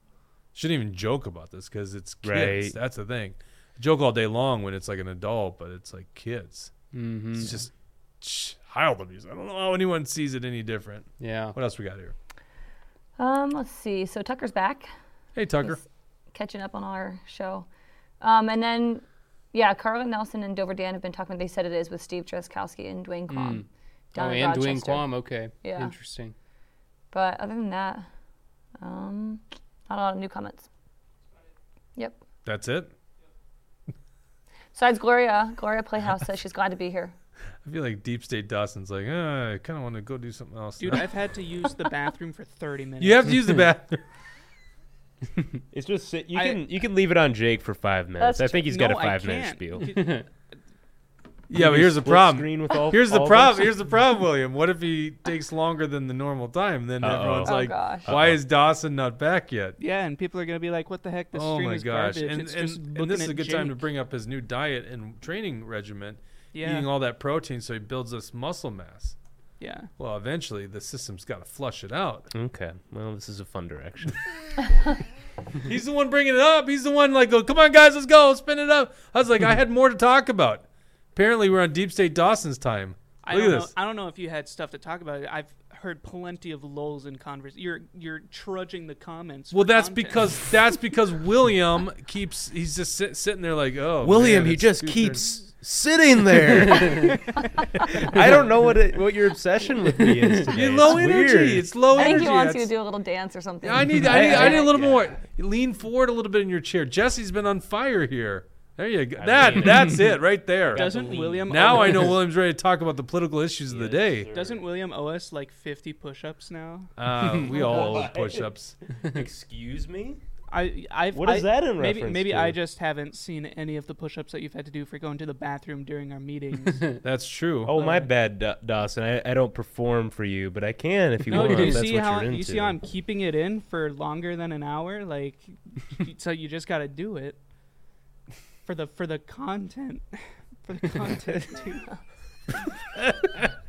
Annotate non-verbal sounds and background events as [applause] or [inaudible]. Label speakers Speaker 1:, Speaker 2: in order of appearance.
Speaker 1: Shouldn't even joke about this because it's kids.
Speaker 2: Right.
Speaker 1: That's the thing. Joke all day long when it's like an adult, but it's like kids.
Speaker 3: Mm-hmm.
Speaker 1: It's just child abuse. I don't know how anyone sees it any different.
Speaker 3: Yeah.
Speaker 1: What else we got here?
Speaker 4: um, let's see. So Tucker's back.
Speaker 1: Hey Tucker.
Speaker 4: He's catching up on our show. Um, and then, yeah, Carla Nelson and Dover Dan have been talking. They said it is with Steve Drazkowski and Duane Quam.
Speaker 3: Oh,
Speaker 4: Down in
Speaker 3: and Duane
Speaker 4: Rochester.
Speaker 3: Quam. Okay.
Speaker 4: Yeah.
Speaker 3: Interesting.
Speaker 4: But other than that, um, not a lot of new comments. Yep.
Speaker 1: That's it.
Speaker 4: Besides Gloria, Gloria Playhouse says she's glad to be here. [laughs]
Speaker 1: I feel like Deep State Dawson's like, uh, I kind of want to go do something else.
Speaker 5: Dude, I've had to use the bathroom for 30 minutes. [laughs]
Speaker 1: you have to use the bathroom. [laughs]
Speaker 2: It's just sit- you
Speaker 5: I-
Speaker 2: can you can leave it on Jake for five minutes. I think he's
Speaker 5: No,
Speaker 2: got a five minute spiel. [laughs]
Speaker 1: yeah, but here's the problem.
Speaker 2: With all,
Speaker 1: Here's the
Speaker 2: all of
Speaker 1: problem. Here's the problem, [laughs] William. What if he takes longer than the normal time? Then
Speaker 2: Uh-oh.
Speaker 1: everyone's
Speaker 4: Oh,
Speaker 1: like,
Speaker 4: gosh.
Speaker 1: why is Dawson not back yet?
Speaker 5: Yeah, and people are gonna be like, "What the heck? This
Speaker 1: oh
Speaker 5: stream
Speaker 1: my
Speaker 5: is
Speaker 1: gosh!
Speaker 5: garbage."
Speaker 1: And, and, and this is a good time to bring up his new diet and training regimen,
Speaker 5: Yeah,
Speaker 1: eating all that protein so he builds this muscle mass.
Speaker 5: Yeah.
Speaker 1: Well, eventually the system's got to flush it out.
Speaker 2: Okay. Well, this is a fun direction. [laughs] [laughs]
Speaker 1: He's the one bringing it up. He's the one like, go, come on, guys, let's go, spin it up. I was like, I had more to talk about. Apparently, we're on Deep State Dawson's time.
Speaker 5: I
Speaker 1: Look
Speaker 5: don't
Speaker 1: at
Speaker 5: know.
Speaker 1: this.
Speaker 5: I don't know if you had stuff to talk about. I've heard plenty of lulls in converse. You're you're trudging the comments.
Speaker 1: Well,
Speaker 5: for
Speaker 1: that's
Speaker 5: content.
Speaker 1: because that's [laughs] because William keeps he's just sit, sitting there like, oh,
Speaker 2: William,
Speaker 1: man,
Speaker 2: he
Speaker 1: it's
Speaker 2: just
Speaker 1: too
Speaker 2: keeps sitting there. [laughs] I don't know what it, what your obsession with me is [laughs] today.
Speaker 1: You're low
Speaker 2: It's
Speaker 1: energy.
Speaker 2: weird.
Speaker 1: It's low energy.
Speaker 4: I think
Speaker 1: energy.
Speaker 4: he wants you to do a little dance or something.
Speaker 1: I need, [laughs] I need, I need a little
Speaker 2: Yeah.
Speaker 1: more. Lean forward a little bit in your chair. Jesse's been on fire here. There you go.
Speaker 2: I
Speaker 1: That,
Speaker 2: lean.
Speaker 1: that's it right there.
Speaker 5: doesn't. William
Speaker 1: Now I know William's ready to talk about the political issues of the day.
Speaker 5: Doesn't William owe us like 50 push-ups now?
Speaker 1: Uh, we all owe push-ups.
Speaker 2: Excuse me?
Speaker 5: I I've
Speaker 2: What is
Speaker 5: I-
Speaker 2: that in
Speaker 5: maybe
Speaker 2: reference
Speaker 5: maybe
Speaker 2: to?
Speaker 5: I just haven't seen any of the push-ups that you've had to do for going to the bathroom during our meetings. [laughs]
Speaker 1: That's true.
Speaker 2: Oh, my uh, bad, Da- Dawson. I, I don't perform for you, but I can if you
Speaker 5: no,
Speaker 2: want.
Speaker 5: do you
Speaker 2: That's
Speaker 5: see
Speaker 2: what
Speaker 5: how
Speaker 2: you're
Speaker 5: you see how I'm keeping it in for longer than an hour? Like, so you just got to do it for the for the content, [laughs] for the content. [laughs] too. [laughs]